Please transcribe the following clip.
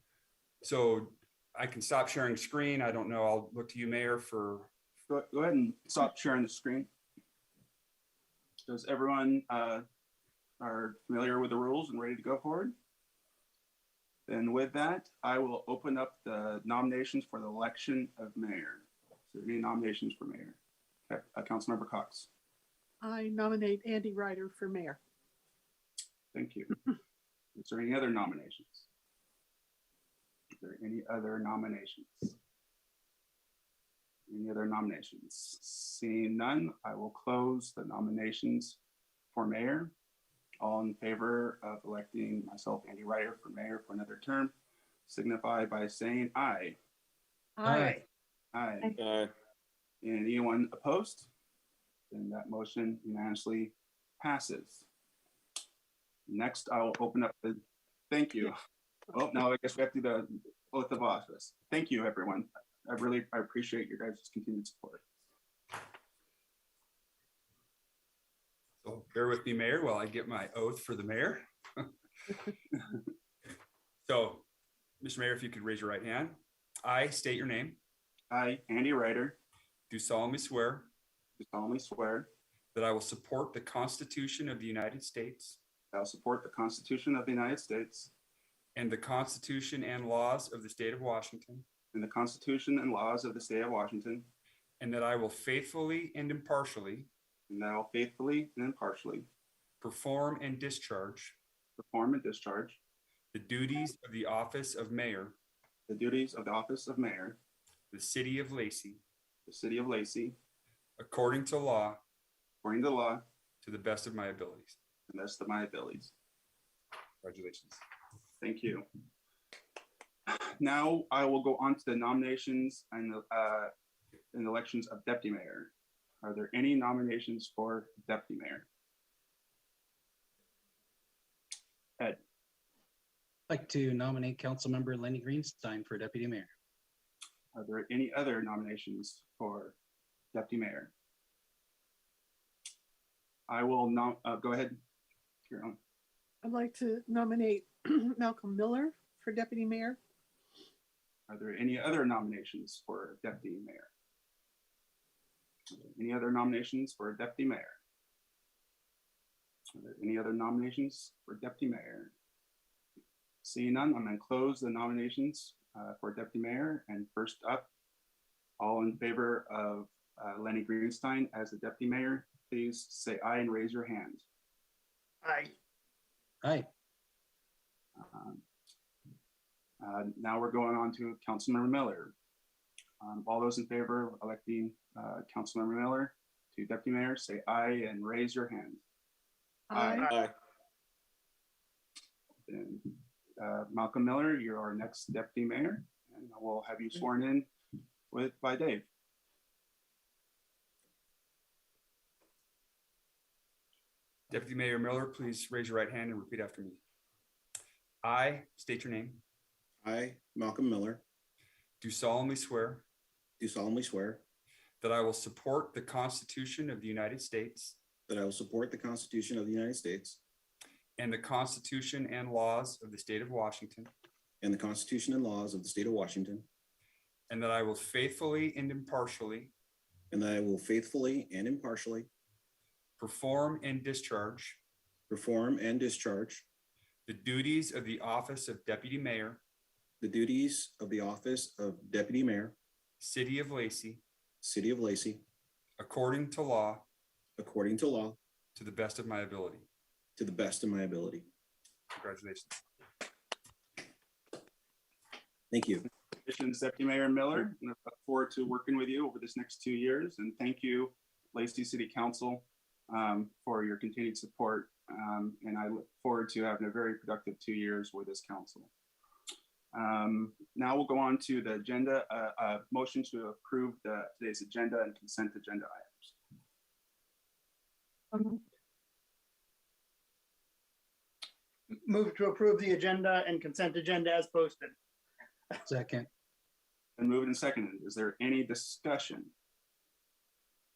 So I can stop sharing screen. I don't know. I'll look to you, Mayor, for, Go, go ahead and stop sharing the screen. Does everyone, uh, are familiar with the rules and ready to go forward? Then with that, I will open up the nominations for the election of mayor. So any nominations for mayor? Okay, uh, Councilmember Cox, I nominate Andy Ryder for mayor. thank you. Is there any other nominations? Is there any other nominations? Any other nominations? Seeing none, I will close the nominations for mayor. All in favor of electing myself, Andy Ryder, for mayor for another term, signify by saying aye. Aye. Aye. Aye. And anyone opposed? Then that motion unanimously passes. Next, I will open up the, thank you. Oh, now I guess we have to do the oath of office. Thank you, everyone. I really, I appreciate your guys' continued support. so bear with me, Mayor, while I get my oath for the mayor. So, Mr. Mayor, if you could raise your right hand. I state your name, I, Andy Ryder, do solemnly swear do solemnly swear that I will support the Constitution of the United States that I will support the Constitution of the United States and the Constitution and laws of the state of Washington, and the Constitution and laws of the state of Washington, and that I will faithfully and impartially and that I will faithfully and impartially perform and discharge perform and discharge the duties of the office of mayor, the duties of the office of mayor, of the city of Lacey, the city of Lacey, according to law, according to the law, to the best of my abilities. and that's to my abilities. Congratulations. Thank you. Now I will go on to the nominations and, uh, and elections of deputy mayor. Are there any nominations for deputy mayor? I'd like to nominate Councilmember Lenny Greenstein for deputy mayor. Are there any other nominations for deputy mayor? I will nom, uh, go ahead. Your own. I'd like to nominate Malcolm Miller for deputy mayor. Are there any other nominations for deputy mayor? Are there Any other nominations for deputy mayor? Are there any other nominations for deputy mayor? Seeing none, I'm going to close the nominations uh, for deputy mayor. And first up, all in favor of uh, Lenny Greenstein as the deputy mayor, please say aye and raise your hand. Aye. Aye. Um, uh, Now we're going on to Councilmember Miller. Um, All those in favor of electing uh, Councilmember Miller to deputy mayor, say aye and raise your hand. Aye. Aye. Aye. And uh, Malcolm Miller, you're our next deputy mayor, and we'll have you sworn in with, by Dave. Deputy Mayor Miller, please raise your right hand and repeat after me. I state your name, I, Malcolm Miller, do solemnly swear do solemnly swear that I will support the Constitution of the United States that I will support the Constitution of the United States and the Constitution and laws of the state of Washington, and the Constitution and laws of the state of Washington, and that I will faithfully and impartially and that I will faithfully and impartially perform and discharge perform and discharge the duties of the office of deputy mayor, the duties of the office of Deputy Mayor, city of Lacey, City of Lacey, according to law, according to law, to the best of my ability. to the best of my ability. Congratulations. Thank you. Congratulations, Deputy Mayor Miller, and I look forward to working with you over this next two years. And thank you, Lacey City Council, um, for your continued support. Um, and I look forward to having a very productive two years with this council. Um, now we'll go on to the agenda, uh, uh, motion to approve the, today's agenda and consent agenda items. Move to approve the agenda and consent agenda as posted. Second. And moved and seconded. Is there any discussion?